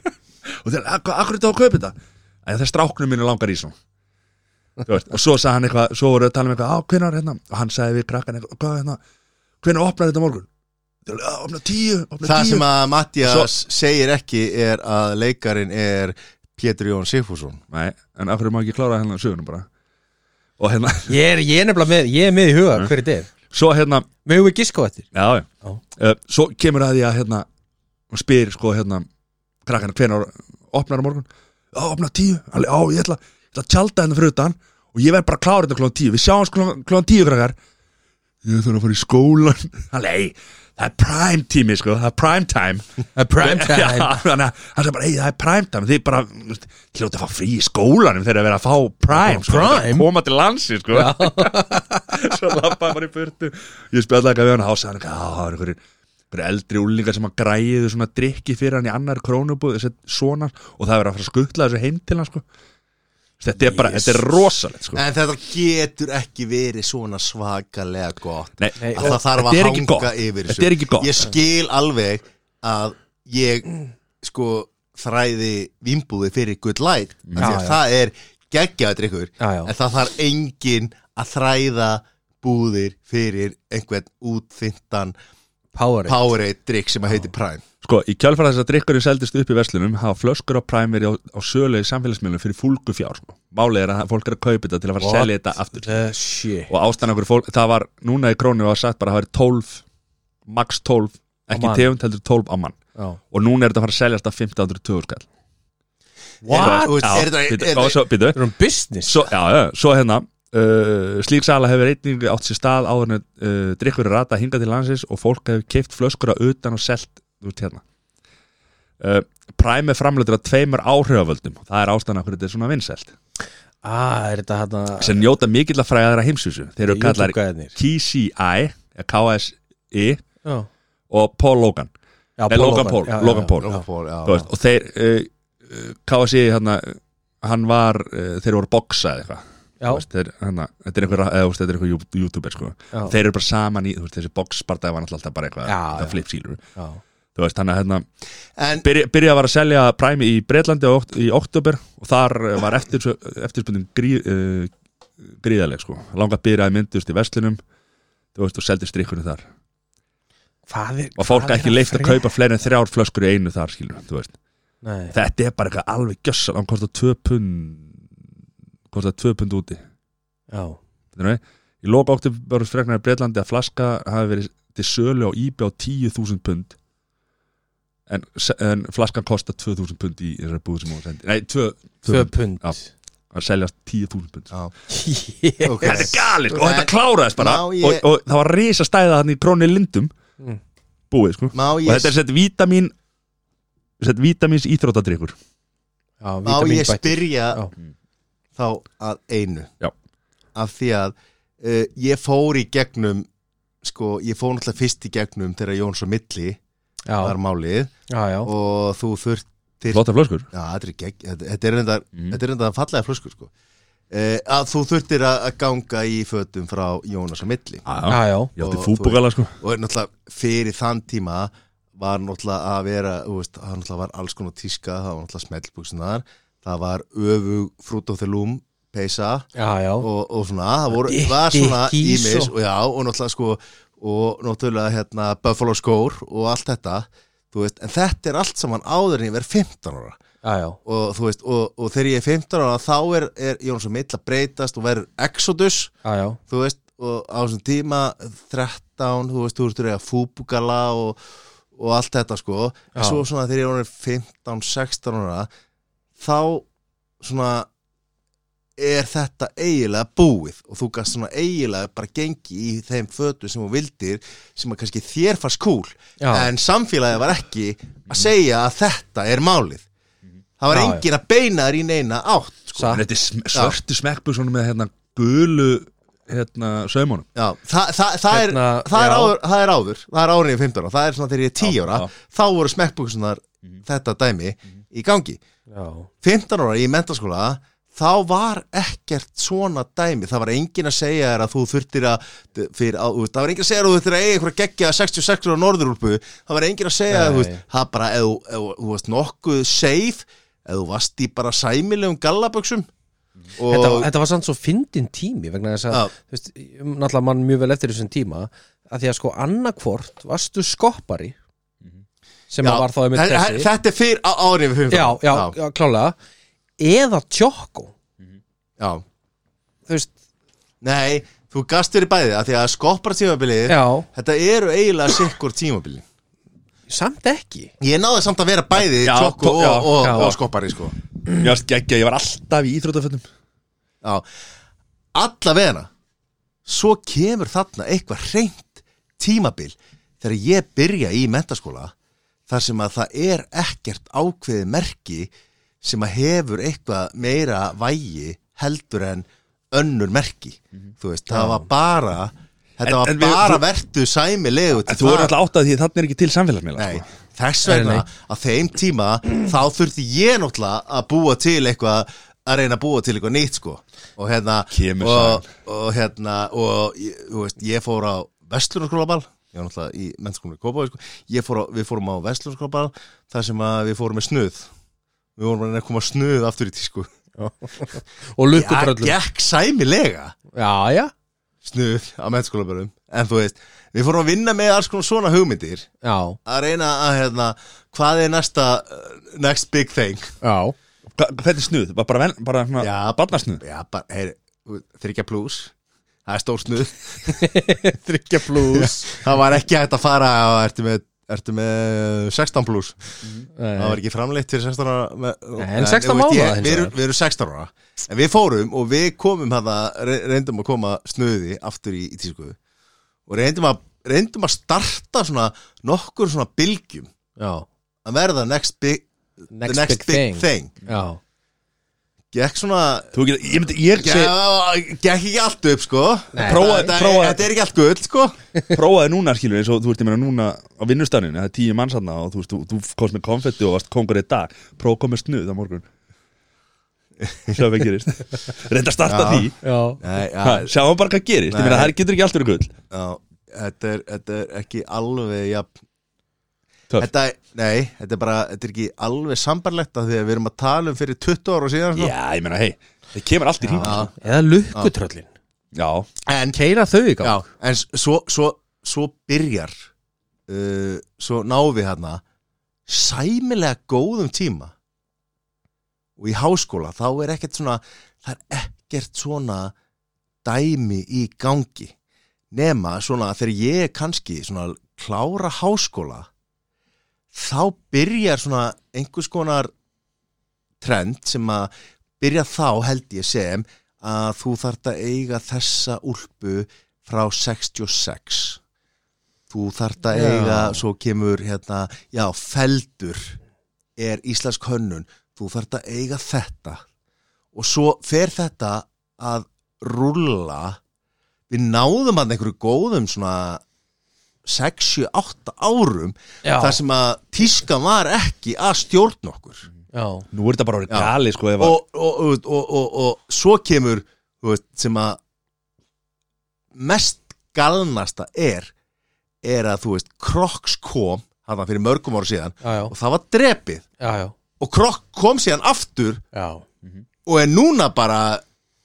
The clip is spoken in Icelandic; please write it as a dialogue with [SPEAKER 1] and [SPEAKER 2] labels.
[SPEAKER 1] og þeir, "Ak- akkur er þetta að kaupa þetta en það er stráknum mínu langar í svona Þú veist, og svo sagði hann eitthvað, svo voru að tala um eitthvað á hvenar hérna, og hann sagði við krakkan eitthvað hvað hérna, hvenar opnar þetta á morgun Þeir alveg, "Á, opna tíu, opna
[SPEAKER 2] Það
[SPEAKER 1] tíu
[SPEAKER 2] sem að Mattias
[SPEAKER 1] Svo-
[SPEAKER 2] segir ekki er að leikarin er Pétur Jón Sigfússon
[SPEAKER 1] Nei, en akkur er maður ekki klára hérna sögunum bara og hérna,
[SPEAKER 3] ég er, ég er nefnilega með, ég er með í huga hver er þetta?
[SPEAKER 1] svo hérna
[SPEAKER 3] Mögum við giska á þetta?
[SPEAKER 1] já, já.
[SPEAKER 3] Já.
[SPEAKER 1] Uh, svo kemur að því að hérna, og spyr sko hérna krakkana hvenar opnar á morgun já, opna tíu, alveg, já, ég ætla, ég ætla að tjálta hérna fyrir utan og ég verð bara að klára þetta klóðan tíu við sjáum klóðan, klóðan tíu krakkar ég þarf að fara í skólan alveg, það er prime tími sko það er prime time
[SPEAKER 3] A prime time
[SPEAKER 1] Já, þannig að hann sagði bara, ei, það er prime time þið bara, þú veist, hljóta að fá frí í skólanum þegar að vera að fá prime, sko,
[SPEAKER 3] Prime?
[SPEAKER 1] að koma til landsi sko. svo lappaði hann bara í burtu ég spjallaði eitthvað við hann hása hann eitthvað, "Á, það er einhverjir einhverjir eldri úlingar sem að græðu svona drikki fyrir hann í annar krónubúð þessi svona og það er verið að fara að skutla þessu heim til hann sko. þetta er bara, þetta er rosalegt sko.
[SPEAKER 2] En þetta getur ekki verið svona svakalega gott
[SPEAKER 1] Nei,
[SPEAKER 3] Nei,
[SPEAKER 2] að það
[SPEAKER 3] og-
[SPEAKER 2] þarf
[SPEAKER 1] þetta
[SPEAKER 2] að
[SPEAKER 1] er ekki
[SPEAKER 2] hanga
[SPEAKER 1] gott.
[SPEAKER 2] yfir
[SPEAKER 1] Þetta er ekki gott.
[SPEAKER 2] Ég skil alveg að ég sko þræði vimbúði fyrir good light af því
[SPEAKER 3] Já,
[SPEAKER 2] að
[SPEAKER 3] já.
[SPEAKER 2] það er geggjaður ykkur
[SPEAKER 3] Já, já.
[SPEAKER 2] en það þarf engin að þræða búðir fyrir einhvern útþyntan
[SPEAKER 3] Power
[SPEAKER 2] Powerade drikk sem að heiti Prime
[SPEAKER 1] sko, í kjálfara þess að drikkurinn seldist upp í verslunum hafa flöskur á Prime verið á, á sölu í samfélagsmiðlum fyrir fúlgu fjár sko. málið er að fólk er að kaupa þetta til að fara að
[SPEAKER 3] What
[SPEAKER 1] selja þetta aftur
[SPEAKER 3] the shit
[SPEAKER 1] og ástæðan okkur fólk, það var núna í krónu og það sagt bara að það væri 12 max 12, ekki
[SPEAKER 3] mann.
[SPEAKER 1] tegund heldur 12 á mann
[SPEAKER 3] Já.
[SPEAKER 1] og núna er þetta að fara að seljast að 1520 skall
[SPEAKER 2] What? Þú veist, er þetta- er þetta-
[SPEAKER 1] Býtu, býtu
[SPEAKER 3] Þetta er um business
[SPEAKER 1] svo, já, já, svo hérna uh, slík sala hefur einnig átt sér stað áður en uh, drikkur er rata hingað til landsins og fólk hefur keift flöskur að utan og selt út hérna uh, Prime er framleitur að tveimur áhrifavöldum og það er ástæðan af hverju þetta er svona vinsælt
[SPEAKER 3] Ah, er þetta hann að
[SPEAKER 1] sem njóta mikill að fræða þeirra heimsvísu þeir eru kallar
[SPEAKER 3] gæðinir
[SPEAKER 1] KCI eða KSI E
[SPEAKER 3] Já,
[SPEAKER 1] og Paul Logan
[SPEAKER 3] Já,
[SPEAKER 1] Nei, Logan Paul,
[SPEAKER 3] Já, já,
[SPEAKER 1] Logan
[SPEAKER 3] já.
[SPEAKER 1] Paul.
[SPEAKER 2] Logan Paul, já,
[SPEAKER 1] Þú veist, og þeir uh, uh, KSI hérna uh, hann var, uh, þeir voru boksa eða eitthvað
[SPEAKER 3] Já,
[SPEAKER 1] Þú veist, þeir, hana, þetta er einhver, eða, þú veist, þetta er einhver jú- youtuber sko.
[SPEAKER 3] Já.
[SPEAKER 1] þeir eru bara saman í, þú veist, þessi boxbardagi var náttúrulega alltaf bara eitthvað,
[SPEAKER 3] Já, já.
[SPEAKER 1] það flip sílur
[SPEAKER 3] já
[SPEAKER 1] þú veist, þannig að hérna,
[SPEAKER 2] En
[SPEAKER 1] byrja, byrja að var að selja Prime í Breitlandi og, í oktober og þar eh, var eftir, eftirspundin grí, uh, gríðaleg sko. langa byrjaði myndust í veslinum þú veist, og seldi strikkunni þar
[SPEAKER 3] Hvað er
[SPEAKER 1] og fólk
[SPEAKER 3] hvað er
[SPEAKER 1] ekki leift að
[SPEAKER 3] frétta?
[SPEAKER 1] kaupa fleiri en þrjár flöskur í einu þar, skilur, þú veist
[SPEAKER 3] Nei,
[SPEAKER 1] þetta er bara eitthvað alveg gjössal hann kostar 2 pund kostar 2 pund úti
[SPEAKER 3] já
[SPEAKER 1] Þetta er í loka oktober fregnar í Breitlandi að flaska hafi verið til sölu á íbjá 10.000 pund en, en flaskan kostar 2.000 pund í þessari búð sem hún sendi nei, 2, 2
[SPEAKER 3] Tvö
[SPEAKER 1] pund
[SPEAKER 3] pund
[SPEAKER 1] Já. að seljast 10.000 pund
[SPEAKER 2] Já,
[SPEAKER 3] Ég-
[SPEAKER 2] ok.
[SPEAKER 1] þetta er galið sko, og
[SPEAKER 2] En-
[SPEAKER 1] þetta kláraðist bara
[SPEAKER 2] Má ég-
[SPEAKER 1] og, og það var risa stæða hann í krónu lindum
[SPEAKER 3] Mm.
[SPEAKER 1] búið sko
[SPEAKER 2] Má
[SPEAKER 1] og þetta
[SPEAKER 2] ég,
[SPEAKER 1] er sett vítamin sett vítamins íþróttadrykkur
[SPEAKER 3] Já,
[SPEAKER 2] má
[SPEAKER 3] vítamín
[SPEAKER 2] ég
[SPEAKER 3] bætt.
[SPEAKER 2] spyrja
[SPEAKER 3] Já.
[SPEAKER 2] þá að einu
[SPEAKER 1] Já.
[SPEAKER 2] eh, af því að uh, ég fór í gegnum sko, ég fór náttúrulega fyrst í gegnum þegar Jóns og Milli
[SPEAKER 3] já,
[SPEAKER 2] var málið
[SPEAKER 3] já, já.
[SPEAKER 2] og þú þurft
[SPEAKER 1] Flotta flöskur
[SPEAKER 2] Já, þetta er gegn, þetta- þetta er reyndar
[SPEAKER 3] Mhm.
[SPEAKER 1] Mm.
[SPEAKER 2] þetta er reyndar að fallega flösku sko eh, að þú þurftir að, að ganga í fötum frá Jónas og Milli
[SPEAKER 1] Já,
[SPEAKER 3] já, já.
[SPEAKER 1] ég átti
[SPEAKER 2] Og
[SPEAKER 1] fútbókala sko
[SPEAKER 2] og er náttúrulega fyrir þann tíma var náttúrulega að vera þú veist, það náttúrulega var alls konar tíska það var náttúrulega smeltbuksunar það var öfug frút á þelum peysa
[SPEAKER 3] já, já.
[SPEAKER 2] og, og svona það voru,
[SPEAKER 3] Dikki,
[SPEAKER 2] var svona
[SPEAKER 3] kís
[SPEAKER 2] ímis
[SPEAKER 3] og-
[SPEAKER 2] og, já, og náttúrulega sko og náttúrulega hérna Buffalo skór og allt þetta þú veist, en þetta er allt saman áður en ég verð 15 ára
[SPEAKER 3] já, já.
[SPEAKER 2] og þú veist, og, og þegar ég er 15 ára þá er, er Jóns og Mill að breytast og verður Exodus
[SPEAKER 3] já, já.
[SPEAKER 2] þú veist, og á þessum tíma 13, þú veist, þú veist, þú veist, fúbugala og, og allt þetta, sko
[SPEAKER 3] Já.
[SPEAKER 2] en svo svona þegar ég er orðinn 15, 16 ára þá svona er þetta eiginlega búið og þú gast svona eiginlega bara gengi í þeim fötu sem þú vildir sem að kannski þér fannst cool
[SPEAKER 3] Já.
[SPEAKER 2] en samfélagið var ekki að segja að þetta er málið það var
[SPEAKER 3] Já, já.
[SPEAKER 2] engin að beina þér í neina átt sko.
[SPEAKER 3] Satt.
[SPEAKER 1] En þetta er sm- svörtu smekkbúsunum með hérna gulu hérna saumunum
[SPEAKER 2] Já, það, það, það, er,
[SPEAKER 3] Hérna,
[SPEAKER 2] það, er
[SPEAKER 3] já.
[SPEAKER 2] áður, það er áður Það er árinni 15 ára, það er svona þegar ég er 10
[SPEAKER 1] Já,
[SPEAKER 2] ára
[SPEAKER 1] já.
[SPEAKER 2] Þá voru smekkbuksunar
[SPEAKER 3] Mhm.
[SPEAKER 2] þetta dæmi í gangi
[SPEAKER 3] já.
[SPEAKER 2] 15 ára í mentaskóla Þá var ekkert svona dæmi Það var engin að segja þér að þú þurftir að fyrir, á, þú veist, Það var engin að segja þér að þú þurftir að eiga einhverja geggja 66 ára norðurúlpu Það var engin að segja þér
[SPEAKER 3] Nei.
[SPEAKER 2] þú veist, Það bara, ef þú- ef þú varst nokkuð safe Ef þú varst í bara sæmilegum gallaböksum og,
[SPEAKER 3] Þetta, þetta var samt svo fyndin tími vegna þess að,
[SPEAKER 2] Já.
[SPEAKER 3] þú veist, ég man náttúrulega mann mjög vel eftir þessum tíma að því að sko annarkvort varstu skoppari
[SPEAKER 1] Mhm.
[SPEAKER 3] sem
[SPEAKER 2] Já,
[SPEAKER 3] að var þá einmitt
[SPEAKER 2] þetta-
[SPEAKER 3] þessi
[SPEAKER 2] Þetta er fyrir árinni 15
[SPEAKER 3] já, já, já, klálega eða tjókko
[SPEAKER 2] já.
[SPEAKER 3] þú veist,
[SPEAKER 2] Nei, þú gast verið bæði að því að skoppar tímabilið
[SPEAKER 3] já,
[SPEAKER 2] Þetta eru eiginlega sikkur tímabilið
[SPEAKER 3] samt ekki
[SPEAKER 2] Ég náði samt að vera bæði
[SPEAKER 1] Já,
[SPEAKER 2] tjókku
[SPEAKER 1] tó-
[SPEAKER 2] og,
[SPEAKER 1] já,
[SPEAKER 2] og,
[SPEAKER 3] já.
[SPEAKER 2] og skoppari sko
[SPEAKER 1] Ég varst geggja, ég var alltaf í íþrótafötum
[SPEAKER 2] Já, alla vegna Svo kemur þarna eitthvað reynd tímabil Þegar ég byrja í mentaskóla Þar sem að það er ekkert ákveðið merki sem að hefur eitthvað meira vægi heldur en önnur merki Þú veist, það var bara Þetta
[SPEAKER 1] Mhm. En-
[SPEAKER 2] var
[SPEAKER 1] en við-
[SPEAKER 2] bara
[SPEAKER 1] þú-
[SPEAKER 2] vertu sæmilegu
[SPEAKER 1] En þú voru alltaf átt að því að þarna er ekki til samfélagsmiðla
[SPEAKER 2] Nei,
[SPEAKER 1] sko.
[SPEAKER 2] þess
[SPEAKER 3] Nei,
[SPEAKER 2] vegna
[SPEAKER 3] nei.
[SPEAKER 2] að þeim tíma þá þurfti ég náttúrulega að búa til eitthvað að reyna að búa til eitthvað nýtt sko og hérna
[SPEAKER 1] Kemur
[SPEAKER 2] og, og hérna og ég- þú veist, ég fór á Vestlunarskólaball ég var náttúrulega í mennskólinu Kópaví sko. Ég fór á, við fórum á Vestlunarskólaball þar sem að við fórum með snuð við vorum að reyna að koma snuð aftur í tísku
[SPEAKER 3] og
[SPEAKER 2] ég
[SPEAKER 3] lukkutröllum já,
[SPEAKER 2] gekk sæmilega
[SPEAKER 3] já,
[SPEAKER 2] snuð á mennskólaballum en þú veist, við fórum að vinna með alls konar svona hugmyndir
[SPEAKER 3] já,
[SPEAKER 2] að reyna að hérna, hvað er næsta uh, next big thing
[SPEAKER 3] já
[SPEAKER 1] Hva- Hvernig snuð? Var bara, ven- bara svona,
[SPEAKER 2] Já.
[SPEAKER 1] barnasnuð
[SPEAKER 2] já, bara, heyr, þryggja plus það er stór snuð
[SPEAKER 3] þryggja plus
[SPEAKER 2] það var ekki hægt að fara og ertu með, ertu með 16 plus það var ekki framleitt fyrir 16 ára með,
[SPEAKER 3] Nei, en 16
[SPEAKER 2] þú veist,
[SPEAKER 3] mánaða
[SPEAKER 2] ég-
[SPEAKER 3] hins
[SPEAKER 2] við, erum-
[SPEAKER 3] vegar.
[SPEAKER 2] við erum 16 ára en við fórum og við komum hana, reyndum að koma snuði aftur í, í tísku og reyndum að, reyndum að starta svona nokkur svona bylgjum
[SPEAKER 3] já,
[SPEAKER 2] að verða next big, the
[SPEAKER 3] next, big, thing,
[SPEAKER 2] thing.
[SPEAKER 3] já,
[SPEAKER 2] Gekk svona
[SPEAKER 1] Þú ekki, ég myndi, ég segi,
[SPEAKER 2] Já, gekk ekki allt upp sko
[SPEAKER 3] Nei.
[SPEAKER 1] Prófaði-
[SPEAKER 2] þetta,
[SPEAKER 1] prófaði-
[SPEAKER 2] þetta er ekki allt gull sko
[SPEAKER 1] prófaði núna skilur eins og þú veist, ég meina núna á vinnustaninu, það er tíu manns hann og þú veist, þú, þú komst með konfetti og varst kongur í dag prófa að koma með snuð á morgun Sjáum hvað gerist Reynda að starta
[SPEAKER 2] Já.
[SPEAKER 1] því
[SPEAKER 3] já,
[SPEAKER 2] Nei,
[SPEAKER 1] Ha,
[SPEAKER 2] já,
[SPEAKER 1] Sjáum bara hvað gerist, ég
[SPEAKER 2] Nei.
[SPEAKER 1] meina það getur ekki alltaf verið gull
[SPEAKER 2] já, þetta, er, þetta er ekki alveg ja,
[SPEAKER 1] Töff.
[SPEAKER 2] þetta, er- Nei, þetta er bara Þetta er ekki alveg sambarlegt af því að við erum að tala um fyrir 20 ára síðan sko.
[SPEAKER 1] Já, ég meina, hei, það kemur allt í hring
[SPEAKER 2] Já.
[SPEAKER 3] eða lukkutröllin
[SPEAKER 1] Já,
[SPEAKER 2] En,
[SPEAKER 3] keira þau í gang
[SPEAKER 2] já, en s- svo, svo, svo byrjar uh, Svo ná við hérna Sæmilega góðum tíma Og í háskóla Þá er ekkert svona Það er ekkert svona dæmi í gangi nema svona þegar ég er kannski svona klára háskóla þá byrjar svona einhvers konar trend sem að byrja þá held ég sem að þú þarft að eiga þessa úlpu frá 66 þú þarft að
[SPEAKER 3] Já.
[SPEAKER 2] eiga svo kemur hérna, já, feldur er íslensk hönnun þú þarft að eiga þetta og svo fer þetta að rulla við náðum hann einhverju góðum svona 6, 7, 8 árum
[SPEAKER 3] Já.
[SPEAKER 2] þar sem að tískan var ekki að stjórna okkur
[SPEAKER 3] já,
[SPEAKER 1] Nú er þetta bara orðið
[SPEAKER 2] Já.
[SPEAKER 1] gali sko ef að
[SPEAKER 2] og, og, og, og, og, og svo kemur þú veist, sem að mest galnasta er er að þú veist Crocs kom hann fyrir mörgum ára síðan
[SPEAKER 3] já, já,
[SPEAKER 2] og það var drepið
[SPEAKER 3] já, já,
[SPEAKER 2] og Crocs kom síðan aftur
[SPEAKER 3] já,
[SPEAKER 2] og er núna bara